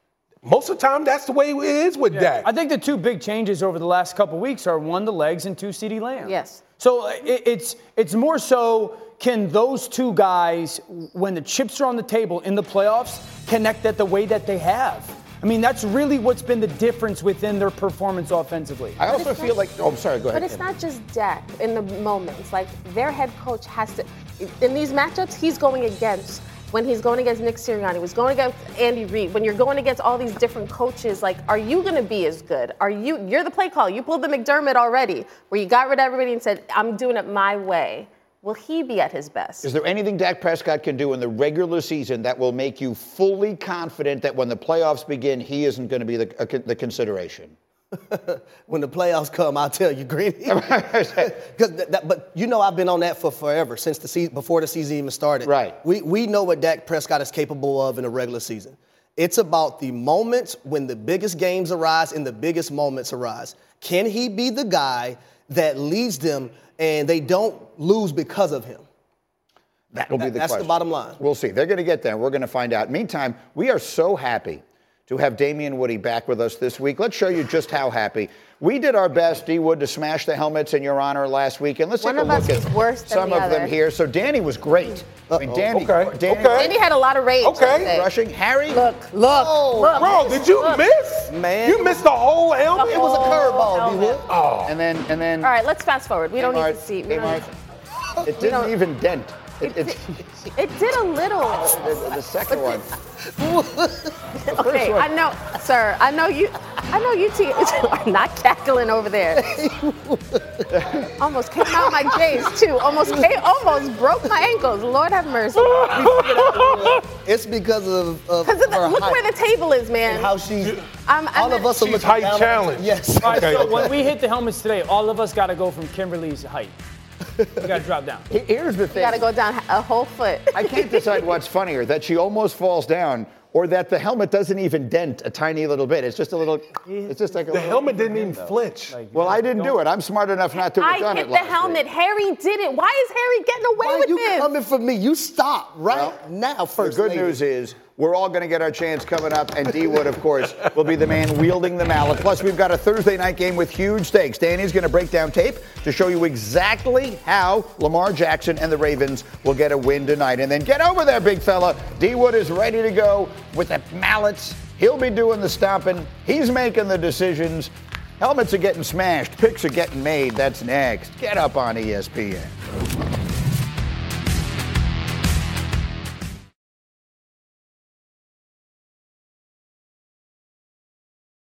Most of the time, that's the way it is with Dak. I think the two big changes over the last couple weeks are one, the legs, and two, CeeDee Lamb. Yes. So it, it's it's more so can those two guys, when the chips are on the table in the playoffs, connect that the way that they have. I mean, that's really what's been the difference within their performance offensively. I also feel like. Oh, I'm sorry. Go ahead. But it's not just Dak in the moments. Like their head coach has to, in these matchups, he's going against when he's going against Nick Sirianni, was going against Andy Reid, when you're going against all these different coaches, like, are you going to be as good? Are you? You're the play call. You pulled the McDermott already, where you got rid of everybody and said, "I'm doing it my way." Will he be at his best? Is there anything Dak Prescott can do in the regular season that will make you fully confident that when the playoffs begin, he isn't going to be the, uh, the consideration? when the playoffs come, I'll tell you, Greeny. but you know, I've been on that for forever since the season before the season even started. Right. We we know what Dak Prescott is capable of in a regular season. It's about the moments when the biggest games arise and the biggest moments arise. Can he be the guy that leads them and they don't lose because of him? That will be the That's question. the bottom line. We'll see. They're going to get there. We're going to find out. Meantime, we are so happy to have Damian Woody back with us this week. Let's show you just how happy. We did our best, D Wood, to smash the helmets in your honor last week, and let's One take a look at worse some the of other. them here. So Danny was great. I mean, Danny, Okay, Danny okay. Andy had a lot of rage. Okay. that rushing. Harry, Look, look, oh, look. Bro, did you look. miss? Man. You missed the whole helmet? The It was a curveball, D. Wood. helmet. and then and then. All right, let's fast forward. We don't need to see. We don't need to- It didn't don't- even dent. It, It, it, did, it did a little. Oh, the, the second one. Uh, okay, I know, sir. I know you. I know you two are not cackling over there. almost came out my J's too. Almost came, almost broke my ankles. Lord have mercy. It's because of, of Because her look height where the table is, man. and how she's. I'm, I'm all of us are looking height down on- challenged. Yes. All right, Okay, so okay. when we hit the helmets today, all of us got to go from Kimberly's height. We got to drop down. Here's the thing. You gotta go down a whole foot. I can't decide what's funnier that she almost falls down or that the helmet doesn't even dent a tiny little bit. It's just a little, it's just like a The little- helmet didn't even flinch. Well, I didn't do it. I'm smart enough not to have I done hit it the helmet. week. Harry did it. Why is Harry getting away Why are with you this? coming for me? You stop right Well, now, The good lady. news is we're all going to get our chance coming up, and D Wood, of course, will be the man wielding the mallet. Plus, we've got a Thursday night game with huge stakes. Danny's going to break down tape to show you exactly how Lamar Jackson and the Ravens will get a win tonight. And then get over there, big fella. D Wood is ready to go with the mallets. He'll be doing the stomping. He's making the decisions. Helmets are getting smashed. Picks are getting made. That's next. Get up on ESPN.